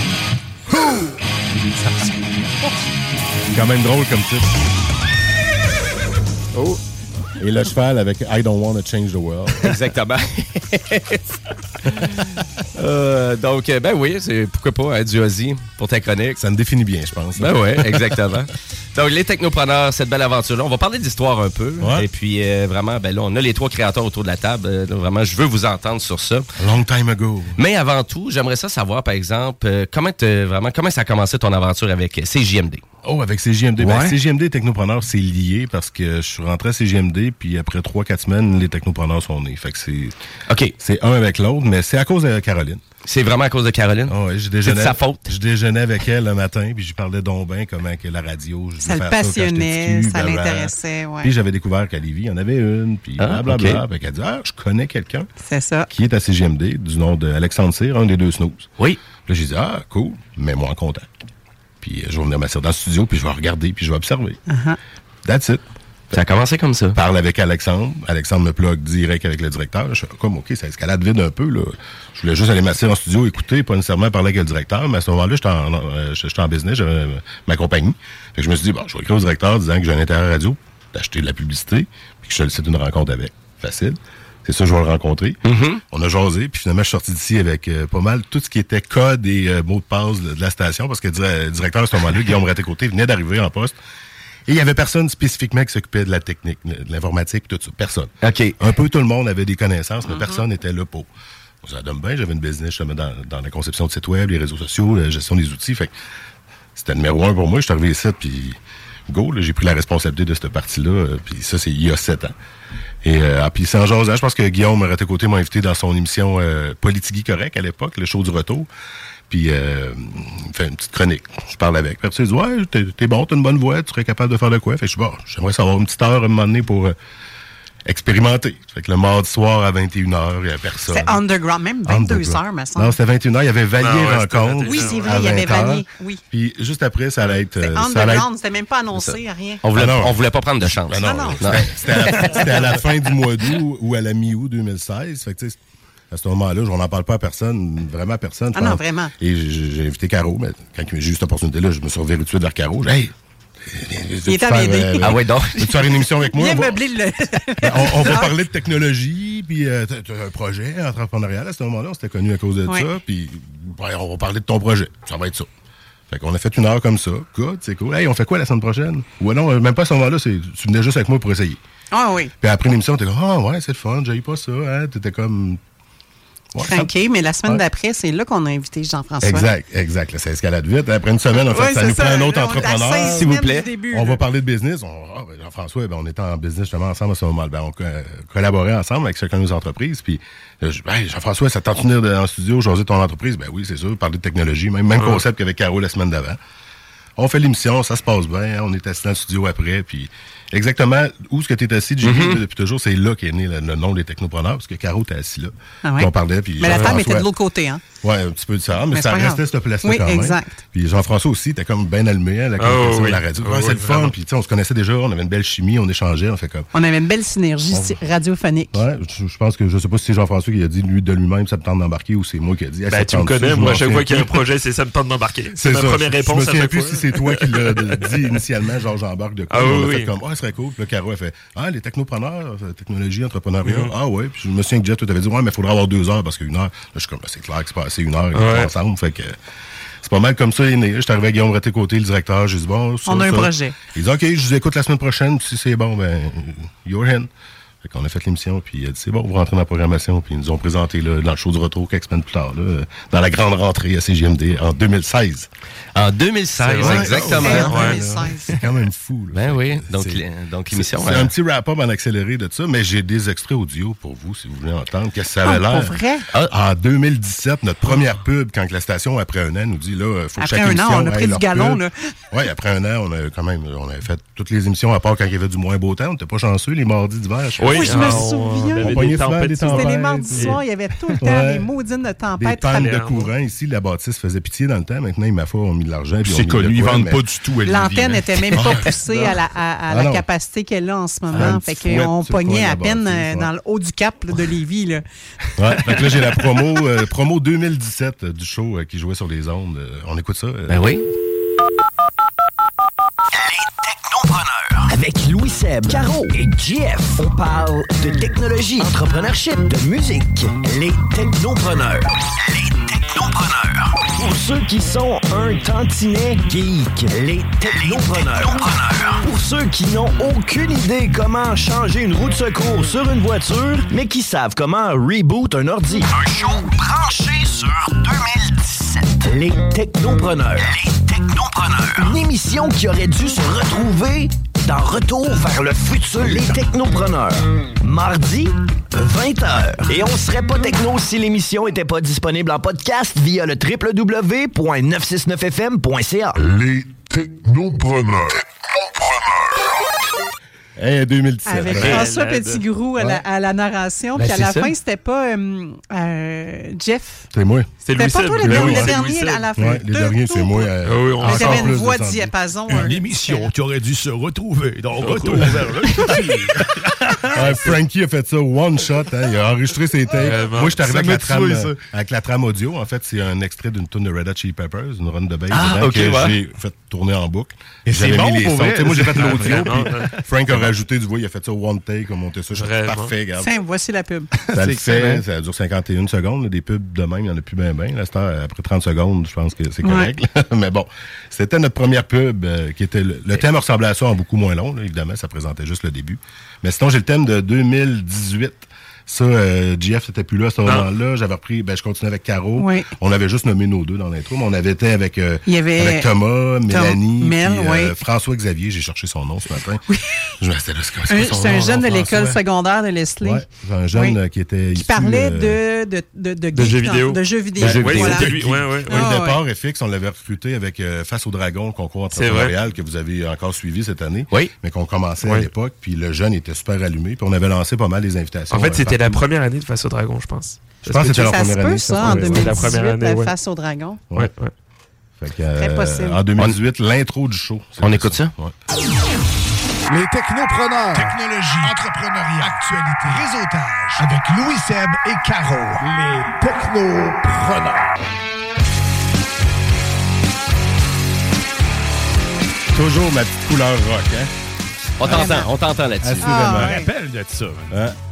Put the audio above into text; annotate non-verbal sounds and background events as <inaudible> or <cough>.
quand même drôle comme titre. Oh. Et le cheval avec I don't want to change the world. <laughs> Exactement. <laughs> Euh, donc, euh, ben oui, c'est pourquoi pas hein, du Ozzy pour ta chronique. Ça me définit bien, je pense. Ben ouais, exactement. Donc, les technopreneurs, cette belle aventure-là, on va parler d'histoire un peu. Ouais. Et puis, euh, vraiment, ben là, on a les trois créateurs autour de la table. Donc, vraiment, je veux vous entendre sur ça. Long time ago. Mais avant tout, j'aimerais ça savoir, par exemple, comment, te- vraiment, comment ça a commencé ton aventure avec CJMD? Oh, avec CGMD. Ben, Ouais. CGMD et Technopreneurs, c'est lié parce que je suis rentré à CGMD, puis après 3-4 semaines, les Technopreneurs sont nés. Fait que c'est, OK. c'est un avec l'autre, mais c'est à cause de Caroline. C'est vraiment à cause de Caroline? Ouais, je c'est déjeunais, de sa faute. Je déjeunais avec elle le matin, puis je lui parlais donc bien comment que la radio, je Ça voulais le passionnait, ça l'intéressait, ouais. Puis j'avais découvert qu'à Lévis, il y en avait une, puis Ah, blablabla. ok. Fait qu'elle dit, ah, je connais quelqu'un C'est ça. qui est à CGMD, du nom d'Alexandre Cyr, un des deux snooze. Oui. Là, j'ai dit, ah, cool, mets-moi en contact. Puis euh, je vais venir m'asseoir dans le studio, puis je vais regarder, puis je vais observer. Uh-huh. That's it. Ça a commencé comme ça. Parle avec Alexandre. Alexandre me plug direct avec le directeur. Je suis comme, OK, ça escalade vite un peu. Là. Je voulais juste aller m'asseoir en studio, écouter, pas nécessairement parler avec le directeur. Mais à ce moment-là, j'étais en, euh, en business, j'avais ma compagnie. Fait que je me suis dit, bon, je vais écrire au directeur disant que j'ai un intérêt radio, d'acheter de la publicité, puis que je te laisse une rencontre avec. Facile. C'est ça, je vais le rencontrer. On a jasé, puis finalement, je suis sorti d'ici avec euh, pas mal tout ce qui était code et euh, mots de passe de, de la station, parce que le directeur à ce moment-là, Guillaume Raté-Côté, venait d'arriver en poste. Et il y avait personne spécifiquement qui s'occupait de la technique, de l'informatique, tout ça. Personne. OK. Un peu tout le monde avait des connaissances, mais personne n'était là pour. Ça donne bien, j'avais une business justement dans, dans la conception de sites web, les réseaux sociaux, la gestion des outils. Fait que c'était le numéro un pour moi. Je suis arrivé ici, puis go, j'ai pris la responsabilité de cette partie-là. euh, Puis ça, c'est il y a sept ans. Et euh, ah, puis c'est en jasant, je pense que Guillaume Raté-Côté m'a invité dans son émission euh, Politigui Correct à l'époque, le show du retour. Puis euh, il fait une petite chronique. Je parle avec. Puis il dit Ouais, t'es, bon, t'as une bonne voix, tu serais capable de faire de quoi? Fait je bon, j'aimerais savoir une petite heure à un moment donné pour expérimenter. Fait que le mardi soir à 21h, il n'y avait personne. C'est underground, même 22 Underground. heures, me semble. Non, c'était 21h. Il y avait Valier Ah Rencontre. 21. Oui, c'est vrai, il y avait 20h. Valier, oui. Puis juste après, ça allait être. Euh, underground, c'était même pas annoncé, rien. On voulait, Ah non. on voulait pas prendre de chance. Ah non, Ah non. c'était- à, la- c'était à la fin du mois d'août ou à la mi-août 2016. Fait que, tu sais, à ce moment-là, on n'en parle pas à personne, vraiment à personne. Ah non, vraiment. Et j'ai j'ai invité Caro, mais quand j'ai eu cette opportunité-là, je me suis reviré tout de suite vers Caro. J'ai dit, Hey! Il est à m'aider. Ah ouais, donc. <laughs> Veux-tu faire une émission avec moi? On va- le. <laughs> Ben, on, on va parler de technologie, puis euh, t'as- t'as un projet entrepreneurial à ce moment-là. On s'était connus à cause de Oui. ça, puis ouais, on va parler de ton projet. Ça va être ça. Fait qu'on a fait une heure comme ça. Good, c'est cool. Hey, on fait quoi la semaine prochaine? Ouais, non, euh, même pas à ce moment-là, c'est- tu venais juste avec moi pour essayer. Ah oui. Puis après l'émission, t'es comme, ah ouais, c'est le fun, j'ai pas ça, hein. T'étais comme. Ouais, ça- Craqué, mais la semaine Ouais. d'après, c'est là qu'on a invité Jean-François. Exact, exact. Là, ça escalade vite. Après une semaine, en fait, Ouais, ça nous prend un autre Là, entrepreneur. S'il vous plaît. début, On là. va parler de business. On, ah, ben, Jean-François, ben, on était en business justement ensemble à ce moment-là. Ben, on co- collaborait ensemble avec chacun de nos entreprises. Puis, euh, je- Hey, Jean-François, ça tente de venir en studio, choisir ton entreprise? Ben oui, c'est sûr, parler de technologie. Même, même concept qu'avec Caro la semaine d'avant. On fait l'émission, ça se passe bien. On est assis dans le studio après. Puis, exactement où est-ce que tu es assis, JP, Mm-hmm. depuis toujours, c'est là qu'est né le, le nom des technopreneurs, parce que Caro était assis là. Ah ouais? On parlait. Puis Mais la table Jean-François- était de l'autre côté, hein? Ouais, un petit peu différent, mais, Mais ça restait cette place-là Oui, quand même. exact. Puis Jean-François aussi, était comme bien allumé, hein, la Ah, oui. de la radio. Ah, Ouais, c'est oui, le fun, vraiment. puis tu sais, on se connaissait déjà, on avait une belle chimie, on échangeait, on fait comme... On avait une belle synergie On- radiophonique. Ouais, je, je pense que je sais pas si c'est Jean-François qui a dit lui de lui-même ça me tente d'embarquer ou c'est moi qui a dit. Ah, ça Ben, tu me connais, Je moi, à chaque fois qu'il y a un projet, c'est ça me tente d'embarquer. C'est ma ça. première Je- réponse Je me à souviens chaque plus si c'est toi qui l'as <laughs> dit initialement, genre j'embarque de quoi. Serait cool. Puis là, Caro a fait, ah, les technopreneurs, euh, technologie, entrepreneuriat. Mhm. Ah ouais. Puis je me souviens que Jeff, tu avais dit, ouais, mais il faudra avoir deux heures parce qu'une heure, là, je suis comme, Ben, c'est clair que c'est pas assez une heure, Ouais. ensemble. Fait que c'est pas mal comme ça. Je suis arrivé à Guillaume Raté côté, le directeur. J'ai dit, bon, ça, On a un ça. projet. Il dit, OK, je vous écoute la semaine prochaine. puis Si c'est bon, ben, you're in. Fait qu'on a fait l'émission, puis il a dit, c'est bon, vous rentrez dans la programmation. Puis ils nous ont présenté là, dans le show du retour quelques semaines plus tard, là, dans la grande rentrée à CGMD en 2016. En 2016, C'est vrai. exactement. Ouais, En ouais, 2016. C'est quand même fou. là. Ben oui, donc, l'émission. C'est euh, un petit wrap-up en accéléré de ça, mais j'ai des extraits audio pour vous, si vous voulez entendre. Qu'est-ce que ça avait Ah, l'air? pour vrai? Ah, en 2017, notre première pub, quand la station, après un an, nous dit, là, faut que Après chaque un an, on a pris du galon, pub. là. Oui, après un an, on a quand même, on avait fait toutes les émissions, à part quand il y avait du moins beau temps. On n'était pas chanceux, les mardis d'hiver. je Oui, Oui, je me souviens. on des tempêtes des. C'était les tempêtes, mardis soirs, il y avait tout le temps Ouais. des maudines de Des tempêtes. pannes de courant. Ici, la bâtisse faisait pitié dans le temps. Maintenant, ma foi, on mis de l'argent. puis on a C'est connu, ils vendent pas du tout L'antenne hein. n'était même pas <laughs> poussée à la, à- à Ah capacité qu'elle a en ce Un moment. Fait qu'on pognait à peine euh, dans le haut du cap de Lévis. Là. Ouais, fait que là, j'ai la promo, euh, promo 2017 euh, du show euh, qui jouait sur les ondes. On écoute ça. Ben oui. Technopreneur. Avec Louis Seb, Caro et Jeff. On parle de technologie, entrepreneurship, de musique. Les technopreneurs. Les technopreneurs. Pour ceux qui sont un tantinet geek. Les technopreneurs. Pour ceux qui n'ont aucune idée comment changer une roue de secours sur une voiture, mais qui savent comment reboot un ordi. Un show branché sur 2017. Les technopreneurs. Les technopreneurs. Une émission qui aurait dû se retrouver dans Retour vers le futur. Les technopreneurs. Mardi, 20h. Et on serait pas techno si l'émission était pas disponible en podcast via le www.969fm.ca. Les technopreneurs. Eh, 2017. Avec. François. Petitgrou à, la, à la narration. Ben, puis à c'est la ça. fin, c'était pas euh, euh, Jeff. C'est moi. C'était pas toi le, Ben dernier- le dernier Seb. à la fin. Ouais, les Deux derniers, c'est moi. euh, Ah oui, on T'avais une voix diapason. Une émission qui aurait dû se retrouver dans Retour vers le futur. <laughs> Ouais, Frankie a fait ça one shot. hein, il a enregistré ses tapes. Moi, je suis arrivé avec la, trame, euh, avec la trame audio. En fait, c'est un extrait d'une tune de Red Hot Chili Peppers, une run de bass Ah, que j'ai fait tourner en boucle. Et c'est bon pour Moi, j'ai fait l'audio. Frank a rajouté du voix. Il a fait ça one take, a monté ça. Je suis Vraiment. parfait, regarde. Tiens, voici la pub. Ça le fait, ça dure 51 secondes. là. Des pubs de même, il n'y en a plus bien, bien. Là, c'est, après 30 secondes, je pense que c'est correct. <laughs> Mais bon, c'était notre première pub euh, qui était. Le, le thème ressemblait à ça en beaucoup moins long, là, évidemment. Ça présentait juste le début. Mais sinon, j'ai le thème de 2018. Ça, euh, JF n'était plus là à ce moment-là. J'avais repris, ben, je continuais avec Caro. Oui. On avait juste nommé nos deux dans l'intro, mais on avait été avec, euh, Il y avait avec Thomas, Mélanie, Mel, puis, euh, oui. François-Xavier. J'ai cherché son nom ce matin. Je me disais, là, c'est Un- jeune de l'école François? secondaire de Leslie. Ouais, c'est un jeune Oui. euh, qui était Qui issu, parlait euh, de, de, de, de, De jeux vidéo. De jeux vidéo. De jeux Oui, vidéo. Voilà. c'était lui. Ouais, ouais, ouais. Au Ah, départ, FX, on l'avait recruté avec euh, Face au Dragon, concours C'est entrepreneurial que vous avez encore suivi cette année. Oui. Mais qu'on commençait à Oui. l'époque, puis le jeune était super allumé, puis on avait lancé pas mal des invitations. En fait, euh, c'était la première année de Face au Dragon, je pense. Je pense que c'était leur Ça se première peut, année. ça, en ouais. 2018, la première année, la ouais. face au dragon. Ouais, ouais. Fait que, euh, Très possible. En 2018, l'intro du show. On écoute ça? Ouais. Les technopreneurs. Technologie, entrepreneuriat, actualité, réseautage. Avec Louis Seb et Caro. Les technopreneurs. Toujours ma petite couleur rock, hein? On t'entend, on t'entend là-dessus. Ah, Je me rappelle de ça. Hein?